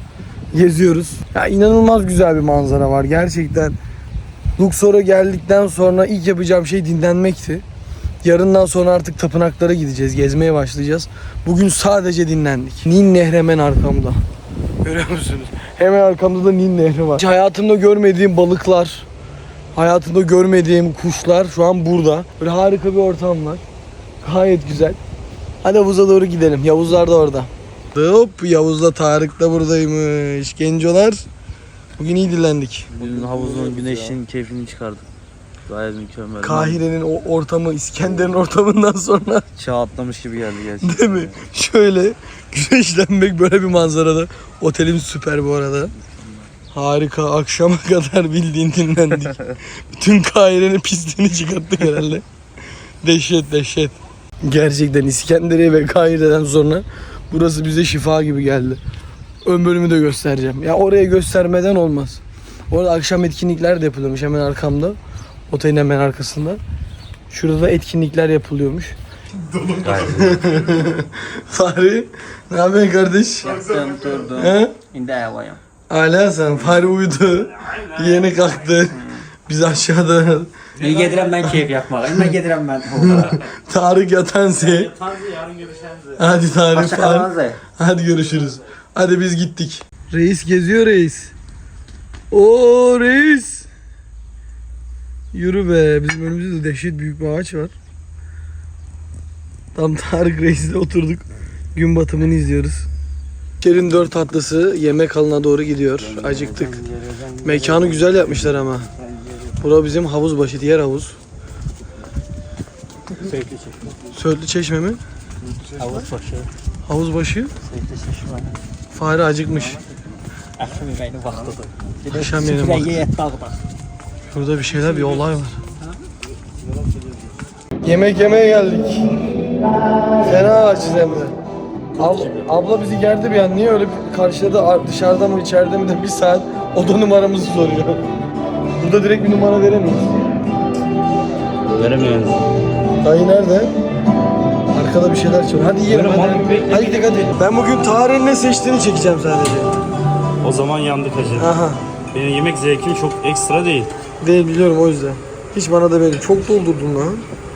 geziyoruz. Ya inanılmaz güzel bir manzara var gerçekten. Luxor'a geldikten sonra ilk yapacağım şey dinlenmekti. Yarından sonra artık tapınaklara gideceğiz, gezmeye başlayacağız. Bugün sadece dinlendik. Nil Nehri hemen arkamda. Görüyor musunuz? Hemen arkamda da Nil Nehri var. Hiç hayatımda görmediğim balıklar, hayatımda görmediğim kuşlar şu an burada. Böyle harika bir ortam var. Gayet güzel. Hadi havuza doğru gidelim. Yavuzlar da orada. Hop Yavuz'la Tarık da buradaymış. Gencolar. Bugün iyi dinlendik. Bugün havuzun güneşin keyfini çıkardık. Gayet mükemmel. Kahire'nin o ortamı, İskender'in ortamından sonra Çağ atlamış gibi geldi gerçekten. değil mi? Şöyle güneşlenmek böyle bir manzarada. Otelimiz süper bu arada. Harika. Akşama kadar bildiğin dinlendik. Bütün Kahire'nin pisliğini çıkarttık herhalde. Dehşet dehşet. Gerçekten İskenderiye ve Kahire'den sonra burası bize şifa gibi geldi. Ön bölümü de göstereceğim. Ya oraya göstermeden olmaz. Orada akşam etkinlikler de yapılıyormuş hemen arkamda. Otelin hemen arkasında. Şurada da etkinlikler yapılıyormuş. Fahri, ne yapıyorsun kardeş? Yattım durdum. He? Şimdi havayım. Hala sen, Fahri uyudu. Yeni kalktı. Biz aşağıda. İyi gedirem ben keyif yapmak. İyi gedirem ben. Tarık yatansi. Hadi Tarık. Başka Fahri. kalmaz Hadi görüşürüz. Hadi biz gittik. Reis geziyor reis. Oo reis. Yürü be. Bizim önümüzde de dehşet büyük bir ağaç var. Tam Tarık Reis'le oturduk. Gün batımını izliyoruz. Şerin dört tatlısı yemek alına doğru gidiyor. Acıktık. Mekanı güzel yapmışlar ama. Bura bizim havuz başı, diğer havuz. Söğütlü Çeşme mi? Havuz başı. Havuz başı. Sevdi şişman. Fare acıkmış. Akşam yemeğini vaktidir. Akşam yemeği vakti. Burada bir şeyler, bir olay var. Yemek yemeye geldik. Fena açız hem de. Ab- abla bizi gerdi bir an. Niye öyle bir karşıladı? Ar- Dışarıda mı içeride mi de bir saat oda numaramızı soruyor. Burada direkt bir numara veremeyiz. Veremiyoruz. Dayı nerede? Arkada bir şeyler çalıyor. Hadi yiyelim Böyle hadi. bekle. Hadi gidelim hadi. Ben bugün Tarık'ın ne seçtiğini çekeceğim sadece. O zaman yandık hacı. Aha. Benim yemek zevkim çok ekstra değil. Değil biliyorum o yüzden. Hiç bana da verin. Çok doldurdum lan.